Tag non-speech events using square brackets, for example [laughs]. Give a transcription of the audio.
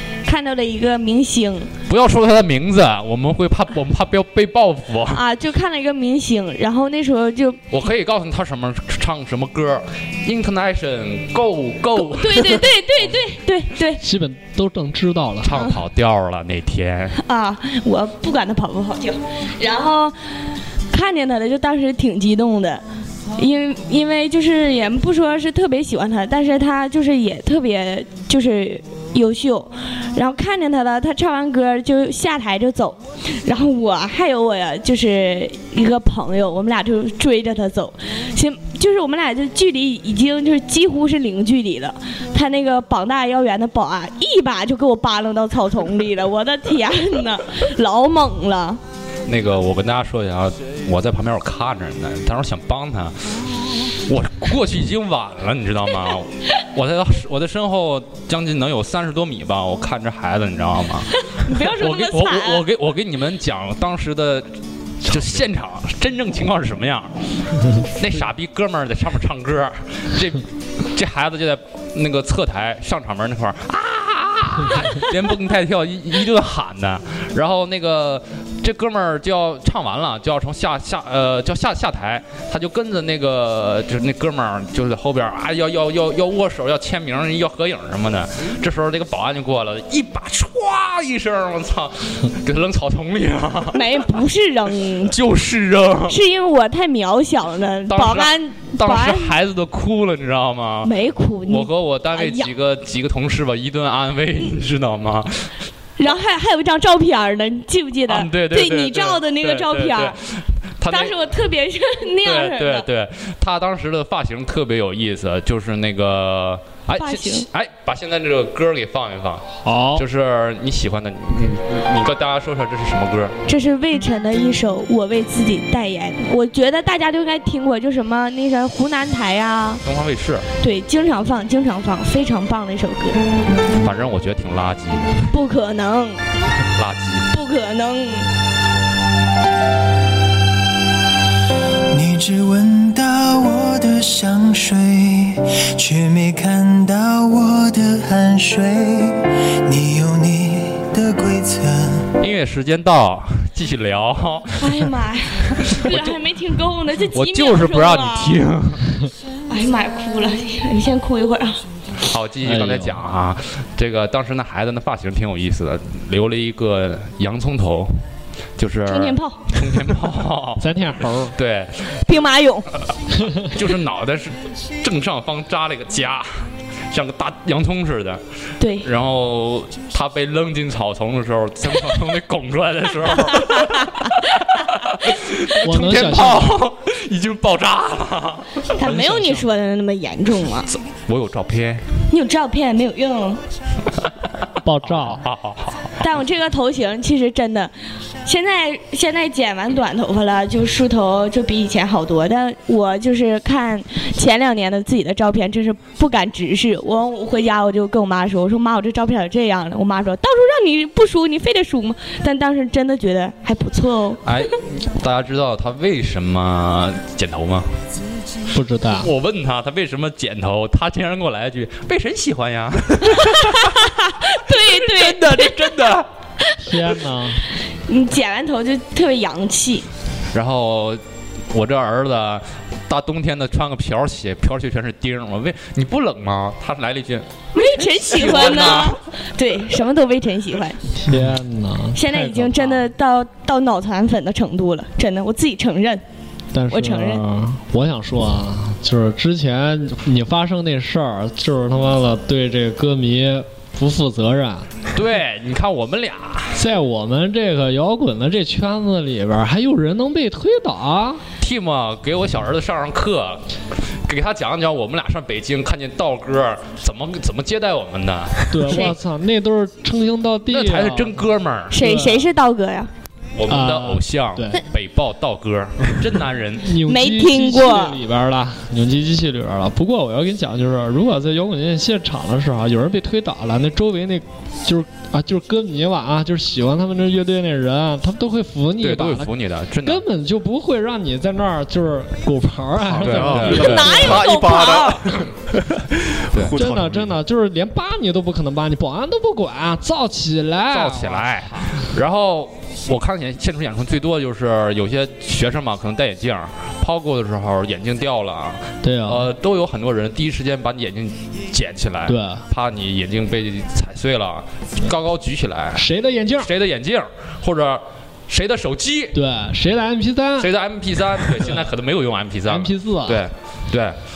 看到了一个明星不要说他的名字，啊我们会怕，我们怕被被报复。啊，就看了一个明星，然后那时 [laughs] 候就我可以告诉你他什么唱什么歌，Intonation Go Go，对对对对对对对基本都正知道了。唱跑调了那天。啊，我不管他跑不跑跳，然后看见他了，就当时挺激动的。因因为就是也不说是特别喜欢他，但是他就是也特别就是优秀，然后看见他了，他唱完歌就下台就走，然后我还有我呀就是一个朋友，我们俩就追着他走，先就是我们俩就距离已经就是几乎是零距离了，他那个膀大腰圆的保安一把就给我扒拉到草丛 [laughs] 里了，我的天呐，老猛了，那个我跟大家说一下啊，我在旁边我看着呢，但是我想帮他，我过去已经晚了，你知道吗？我在他我在身后将近能有三十多米吧，我看着孩子，你知道吗？你不要说我给那我么我我惨，给我给你们讲当时的。就现场真正情况是什么样？那傻逼哥们儿在上面唱歌，这这孩子就在那个侧台上场门那块儿啊，连蹦带跳一一顿喊的。然后那个这哥们儿就要唱完了，就要从下下呃就要下下台，他就跟着那个就是那哥们儿就在后边儿啊要要要要握手要签名要合影什么的。这时候这个保安就过来了，一把歘一声，我操，给他扔草丛里了， [laughs] 没不是扔，就是扔。是因为我太渺小了，当保时啊安保当时安孩子都哭了，你知道吗？没哎哭，你我和我单位几个、几个同事吧，一顿安慰，你知道吗？然后还还有一张照片呢，你记不记得？啊对对对对你照的那个照片，对对他那当时我特别是那 [laughs] 样对式对的，对，他当时的发型特别有意思，就是那个哎发这型哎，把现在这个歌给放一放，好就，是你喜欢的，你你你你跟大家说说这是什么歌？这是魏晨的一首《我为自己代言》，我觉得大家都应该听过，就什么那个湖南台啊，东方卫视，对，经常放，经常放，非常棒的一首歌。反正我觉得挺垃圾的，不可能，垃圾。不可能。你只闻到我的香水，却没看到我的汗水。你有你的规则，音乐时间到，继续聊。哎呀妈呀，这还没听够呢，这几我秒就是不钟让啊你。听。 [laughs] 哎呀妈呀，哭了，你先哭一会儿啊。好，继续刚才讲啊，这个当时那孩子那发型挺有意思的，留了一个洋葱头，就是 [laughs] 冲天炮，冲天炮咱天猴 [laughs] 儿，对，兵马俑，就是脑袋是正上方扎了一个夹，像个大洋葱似的。对，然后他被扔进草丛的时候，从草丛里拱出来的时候，我冲能天想象，炮已经爆炸了。他没有你说的那么严重啊。我有照片，你有照片没有用，爆照， [laughs] 好好好， [laughs] 但我这个头型其实真的，现在现在剪完短头发了，就梳头就比以前好多。但我就是看前两年的自己的照片，真是不敢直视。我我回家我就跟我妈说，我说妈，我这照片有这样了。我妈说，到时候让你不梳，你非得梳吗？但当时真的觉得还不错哦。哎，大家知道他为什么剪头吗？不知道。我问他他为什么剪头，他竟然 [laughs] 给我来一句被谁喜欢呀？对对真的，这真的。天哪！哦你剪完头就特别洋气。然后我这儿子大冬天的穿个瓢鞋，瓢鞋全是钉儿。我问你不冷吗？他来了一句，微臣喜欢呢， [laughs] 对，什么都微臣喜欢。天哪！ [laughs] 现在已经真的到到脑残粉的程度了，真的，我自己承认。但是我承认我想说啊，就是之前你发生那事儿，就是他妈的对这个歌迷不负责任。 [laughs] 对，你看我们俩，在我们这个摇滚的这圈子里边儿，还有人能被推倒啊？ Tim 给我小儿子上上课，给他讲讲我们俩上北京看见道哥怎么怎么接待我们的，对， [laughs] 谁我操，那都是称兄道弟、啊，那才是真哥们儿，谁对谁是道哥呀？我们的啊偶像，对北豹道哥， [laughs] 真男人。扭没机听机器过里边儿了，扭机机器里边儿了。不过我要跟你讲，就是如果在摇滚乐现场的时候啊，有人被推倒了，那周围那就是啊，就是歌迷吧啊，就是喜欢他们这乐队那人啊，他们都会扶你一对，把都会的，服你的，真的根。本就不会让你在那儿就是骨牌儿啊，还是对怎么对地对，哦哪啪有一狗巴刨 [laughs] 掌？，胡真同的真的就是连扒你都不可能扒你，保安都不管，造起来，啊造起。来。 [laughs] 然后我看演现场演出最多就是有些学生嘛，可能戴眼镜儿，抛过的时候眼镜掉了，对啊，呃，都有很多人第一时间把你眼镜捡起来，对，怕你眼镜被踩碎了，啊高高举起来，谁的眼镜儿？谁的眼镜儿或者谁的手机，对，谁的 MP 三谁的 MP 3对， [laughs] 现在可能没有用 MP 3 ？MP 四？，啊对对，